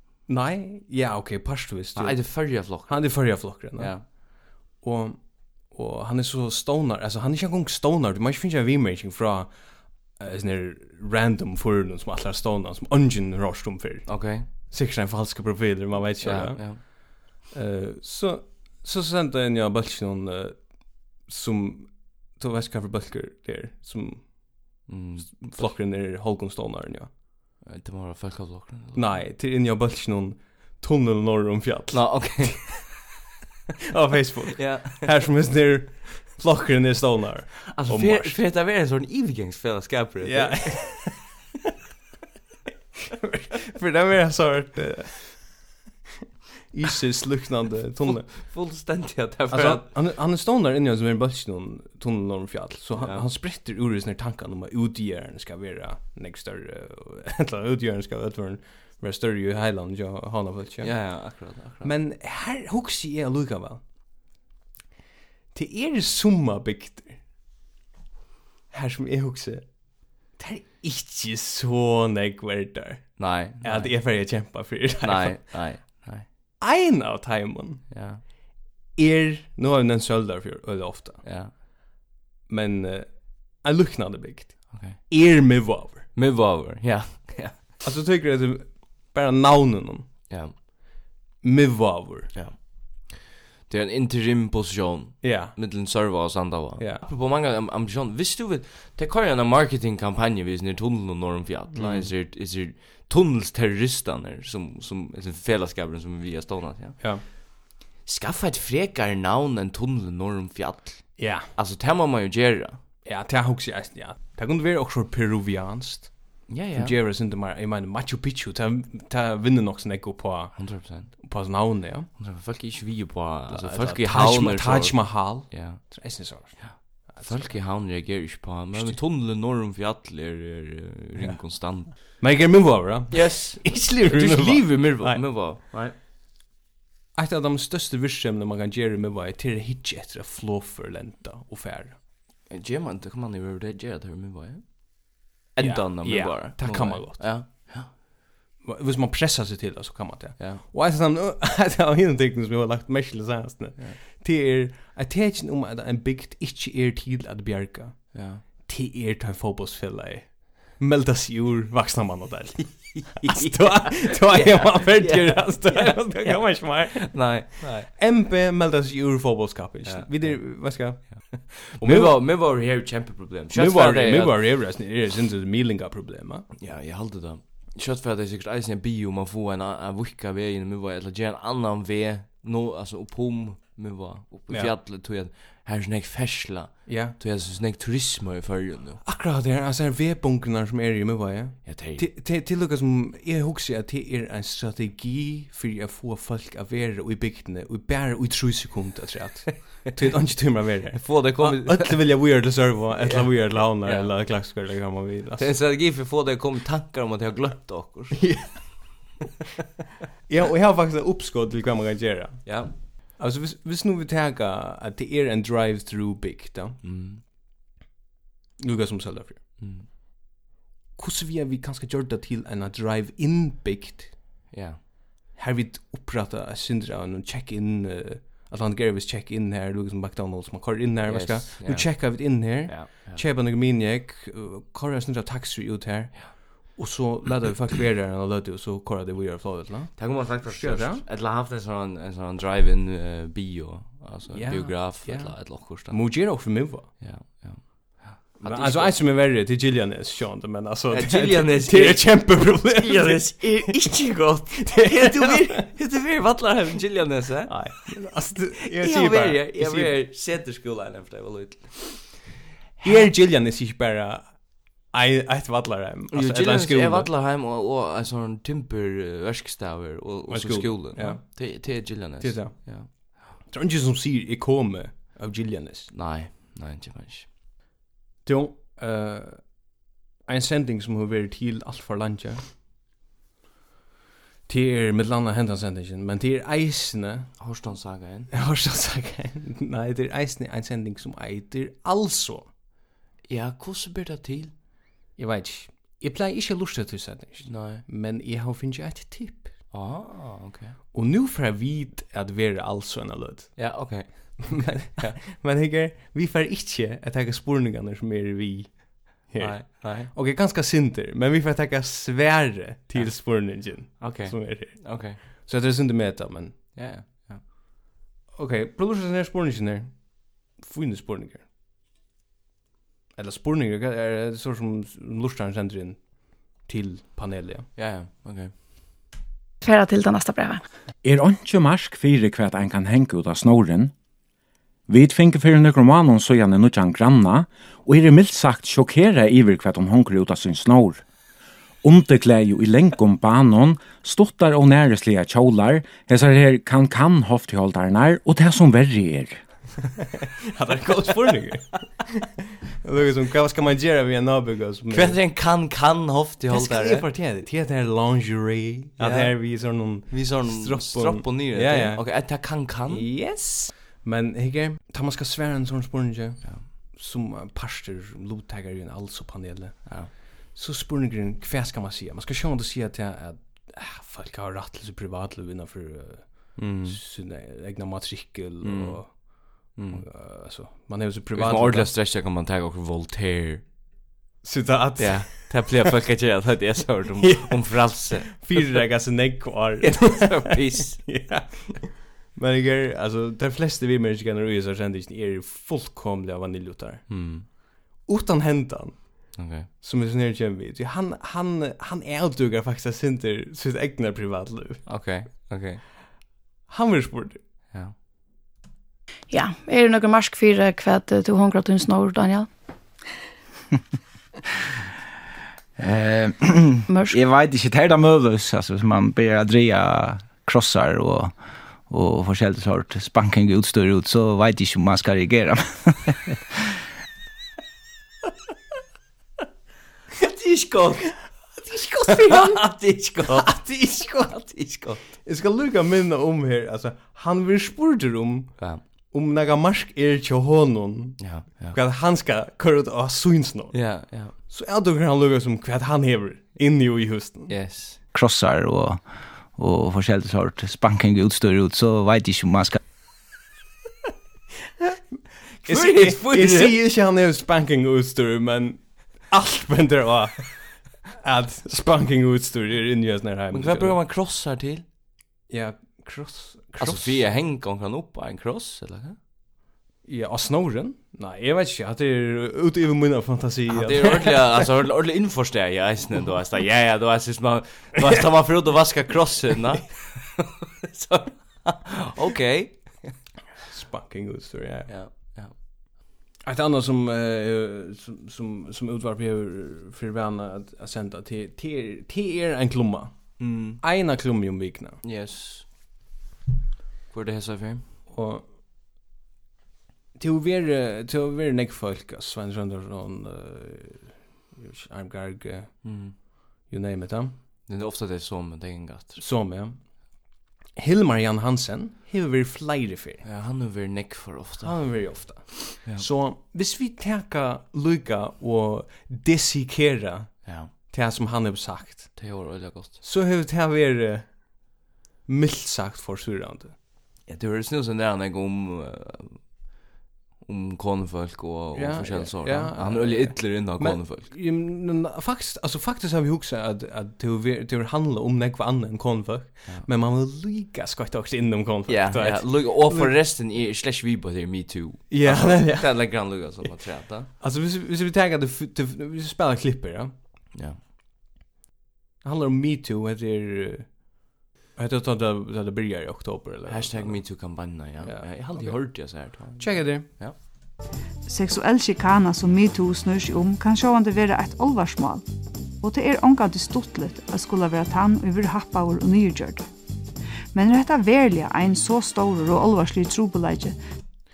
Nej, ja, okej, parstvis. pastvist. Nej, det är förra flock. Han är förra flock, ja. Och och han är så stoner, alltså han är ju en gång stoner, du måste finna en vimering från är sånne random forhånden som alla er som ungen rørst för. Okej. Ok. Sikkert en falsk profiler, man vet inte. Ja, ja. ja. Uh, så, så sendte en jag bølge någon uh, som, du vet jag för bulker där som mm. flokken er Holgenstånaren, ja. Det må være folkeflokken? Nej, till inn jag bølge tunnel norr om fjall. Ja, okej. På Av Facebook. Ja. Här som är sånne Flockren är stoner. Alltså för för det är en sån övergångsfällskap det. Ja. För det är så att Isis luknande tunnel. Fullständigt att därför alltså, han han står där inne som en bulch någon tunnel norr fjäll så han, ja. han spritter ur sina tankar om att utgören ska vara nästa större eller utgören ska vara vara större i Highland ja han har väl ja. Ja, akkurat akkurat. Men här huxar jag lukar väl det er summa bygder. Her som jeg husker, det er ikke så nekverter. Nei, nei. At jeg får kjempa for det. Nei, nei, nei. Ein av timen ja. er, nå har vi nevnt Sølder for øde ofte, ja. men uh, en luknande bygd. Okay. Er Med Mivover, ja. ja. Altså tykker jeg at bara navnen. Ja. Med Mivover. Ja det är en interim position. Ja. Yeah. Mellan server och sandava. Ja. Yeah. På många ambition, visst du vet, det kan ju en marketing kampanj vis när tunneln och norm fjäll. Mm. Är det är det tunnelsterroristerna som som är en fällaskapen som vi har stånat, ja. Ja. Skaffa ett frekare namn än tunneln norm fjäll. Ja. Alltså det må man ju göra. Ja, det har också ja. Det kunde vara också peruvianskt. Ja, ja. Som sind det synder mer, Machu Picchu, ta vinner nok sånn ekko på 100%. På sånn navn, ja. 100%. Folk er ikke vi på, altså folk i havner. Taj Mahal. Ja. Det er sånn sånn. Ja. Folk i havn reagerer ikke på, men vi Tunnel norr om fjall er ring konstant. Men jeg war, ja? Yes. Ikke livet mye over. Du ikke livet mye over. Nei. Ett av de största virksemne man kan gjøre med var til å hitje etter å lenta og fære. Gjør man det, kan man jo gjøre det, gjør det med? ändan om det bara. Det kan man gott. Ja. Ja. Hvis man pressar sig till det så kan man det. Ja. Och alltså han alltså han hinner tycka som jag har lagt mig till senast nu. Det är attention om att en bigt inte är till att bjärka. Ja. Det är ta fotbollsfälla. Meldas ur vaxna man och där. Alltså då är man färdig alltså då kan man inte mer. Nej. MP meldas i ur fotbollskapen. Vi det vad ska. Och vi var nu var här kämpe problem. Nu var nu var det resten är det inte det melinga problem. Ja, jag hade det. Kött för att det är säkert eisen bio man får en en vicka vägen. in var eller en annan väg. Nå, alltså upp om. nu var uppe i fjället tror jag här är snäck färsla. Ja. Du är snäck turism i förrjun nu. Akkurat det här, alltså här V-bunkerna som är i mig var ja. Ja, det är. Till lukka som, jag huxar att det är en strategi för att få folk att vara i bygden och bara i tru sekund att säga att. Det är inte timmar att vara. Få det kommer... Ötla vilja weird att serva, ötla weird launar eller klackskar eller vad man vill. Det är en strategi för att få det kommer tankar om att jag har glömt åkors. Ja. Ja, och jag har faktiskt uppskott till vad man kan göra. Ja. Alltså vis vis nu vi tänka att det är en drive through big då. Mm. Lucas som säljer för. Mm. Hur vi vi kanske gör det till en drive in big. Ja. Här vi upprätta en syndra och check in uh, att han gör vis check in här som McDonald's man kör in här vad ska. Nu checkar vi in här. Ja. Checkar några minjek, kör en syndra taxi ut här. Ja Och så laddar vi faktiskt vidare den och laddar och så korrar det vi gör flowet va. kommer om man sagt förstås. Eller haft en sån en sån drive-in uh, bio alltså yeah, biograf yeah. eller ett lockkost. Mojero också mig va. Ja, ja. Men alltså är som är värre till Gillian är skönt men alltså Gillian är det är ett jätteproblem. Gillian är inte gott. Det är du vill du vill vattla hem Gillian är så. Nej. Alltså jag ser bara jag vill sätter skolan efter vad lite. Här Gillian är sig bara Ei ett vallarheim. Jo, Gillens är vallarheim och, och en sån timperverkstaver och, och så skolan. Ja. Det är Gillianes. Det är det. Ja. Det är inte som säger i kommer av Gillianes. Nej, nej inte människa. Jo, eh en sending som har varit till allt för länge. Det är med landa hända sendingen, men det er eisne. Horstan saga en. Horstan saga en. Nej, det är eisne en sending som eiter alltså. Ja, hur blir det till? Jeg vet ikke. Jeg pleier ikke å lusta til sending. Nei. Men jeg har finnet et tipp. Ah, ok. Og nu får jeg vite at vi er altså en lød. Ja, ok. men jeg vi får ikke at jeg har spurningene som er vi her. Nei, nei. Ok, ganske synder, men vi får takka svære til ja. spurningen okay. som er her. Ok. Så det er synder med det, men... Ja, ja. Ok, produsenten er spurningen her. Fyne spurninger eller spurningar är det så som lustan sender in till panelet. Ja, ja, okej. Okay. Färra till det nästa brevet. Er inte marsk fyrir kvärt en kan hänga ut av snoren? Vi finner fyrir nøkron manon gjerne nødjan granna, og er mildt sagt sjokkere iver hva hun hunker ut av sin snor. Underklæg jo i lengkom banon, stuttar og næreslige kjolar, hesar her kan-kan hoftiholdarnar, og det som verre er. Hade det gått för dig? Lucas, som vad ska man göra vid en nabugga? Kvätt en kan kan hoft i håll där. Det är för det. Det är lingerie. Ja, det är vi sån någon vi sån stropp och ner. Ja, ja. Okej, att kan kan. Yes. Men hege, ta man ska svära en sån spurninge. Ja. Som pastor lottagare i en alltså panelet. Ja. Så spurningen, kvätt ska man säga. Man ska sjön då säga att att folk har rätt till privatliv innanför mm. sina egna matrikel och Mm. Alltså man är ju så privat. Man ordla stretcha kan man ta och Voltaire. Citat. Ja, det blir för kanske att det är så om om fralse. Fyra dagar sen neck kvar. Så piss. Ja. Men jag alltså de flesta vi människor kan ju så kände är fullkomliga vaniljotar. Mm. Utan händan. Okej. Som är snär jag vet. Han han han är faktiskt inte sitt egna privatliv. Okej, okej. Han vill sport. Ja, er det noen marsk for hva du hungra til snor, Daniel? Eh, jeg vet ikke, det er da møves, altså, man ber Adria krossar og og forskjellig sort spanking utstyr ut, så vet jeg ikke om man skal reagere. det er ikke godt. Det er ikke godt for han. Det er ikke godt. Det er ikke godt. Det er ikke godt. Jeg skal lukka minne om her, altså, han vil spurte om om några marsk är till honom. Ja, ja. Vad han ska köra ut av syns nå. Ja, ja. Så är det han luggar som vad han hever in i husten. Yes. Crossar och och forskjellig sort spanking utstyr ut så vet jag inte om man ska Jag Jeg sier ikke han är spanking utstyr, men allt vänder av Att spanking utstyr er i oss nær heim. Men vad bruker man krossar till? Ja, Cross. cross. Alltså vi är hänga kan upp en cross eller hur? Ja, av snoren? Nej, jag vet inte. Att det är ute i mina fantasi. Ja, det är ordentligt, alltså ordentligt införstär jag i snön då. Ja, ja, då är det man, då är man förut och vaska crossen, Så, okej. Spanking good ja. Ja, ja. Ett annat som, eh, som, som, som utvarp behöver för vana att, att sända till, till, till er en klumma. Mm. Ena klumma om vikna. Yes. Hvor det hesa fer? Og til å være til å være nek folk, Svein Søndersson, uh, Arm Garg, mm. you name it, ja. Det er ofta det som det er engatt. Som, ja. Hilmar Jan Hansen hever vi flere för. Ja, han har vært nekk for ofta. Han har vært ofta. Ja. Så hvis vi teka lukka og desikera ja. til som han har sagt. Det gjør veldig godt. Så hever det vært mildt sagt for surrande. Jag tror det snusar där när om om konfolk och och ja, forskjellige saker. Ja, han är lite illa innan konfolk. Men faktiskt alltså faktiskt har vi också att att det det handlar om nekva annat än konfolk, ja. men man vill lika skott också inom konfolk. Ja, ja. Look och för resten är slash vi på det me too. Ja, ja. Det är lika han lugga som att träta. Alltså vi vi tänker att vi spelar klipper, ja. Ja. Det handlar om me too, det är Jag tror att det hade börjar i oktober eller. Hashtag me too kampanjen ja. ja. Jag har aldrig hört det så här. Checka det. Ja. Sexuell chikana som MeToo snur sig om kan sjående være et olvarsmål. Og det er omgant stuttlet at skulle være tann og være happavur og nyrgjørt. Men er dette verlig en så stor og olvarslig trobeleidje